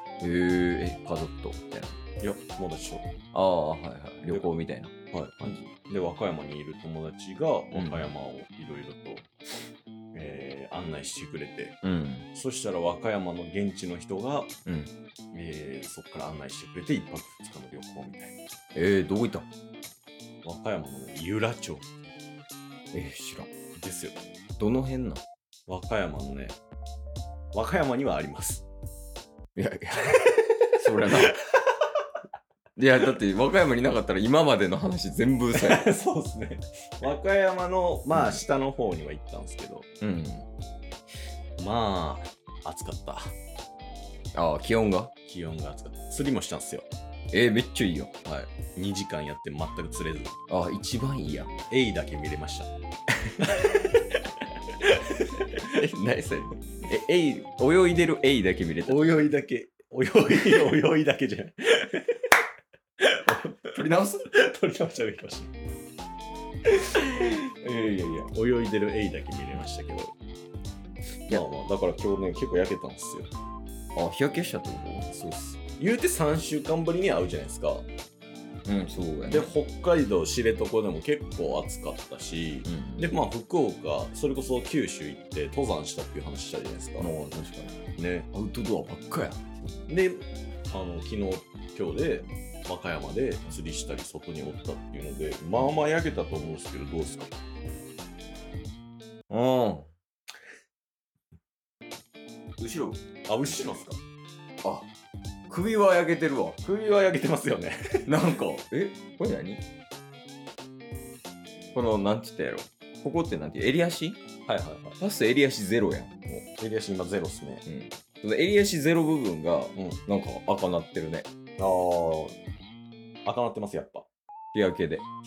えー、え家族とみたいないや友達とああはいはい旅行みたいなはい感じで和歌山にいる友達が和歌山をいろいろと、えー案内してくれてうんそしたら和歌山の現地の人が、うんえーそこから案内してくれて1泊2日の旅行みたいえー、どこ行ったんな和歌山のね由良町えー、知らんですよどの辺なんい和歌山のね和歌山にはありますやいやそりゃないやだって和歌山になかったら今までの話全部嘘 やそうですね和歌山のまうあん下の方には行ったんですけど、うんまあ暑かったああ気温が気温が暑かった釣りもしたんですよえー、めっちゃいいよはい2時間やって全く釣れずああ一番いいやんエイだけ見れましたえ何それえエイ泳いでるエイだけ見れた泳いだけ泳い泳いだけじゃない取り直す取り直したがいま したいやいやいや泳いでるエイだけ見れましたけどいやまあまあだから今日ね結構焼けたんですよあ日焼けしたってこそうっす言うて3週間ぶりに会うじゃないですかとうんそうやねで北海道知床でも結構暑かったしう、んでまあ福岡それこそ九州行って登山したっていう話したじゃないですか、もう確かねにアウトドアばっかやであの昨日今日で和歌山で釣りしたり外におったっていうのでまあまあ焼けたと思うんですけどどうですかうん後ろあ後ろですかあ首は焼けてるわ首は焼けてますよね なんかえこれ何このなんちったやろここってなんて襟足はいはいはパス襟足ゼロやんもい襟足今ゼロっすねう、うん、その襟足ゼロ部分がうんなんか赤なってるねああ赤なってますやっぱ日焼けでいや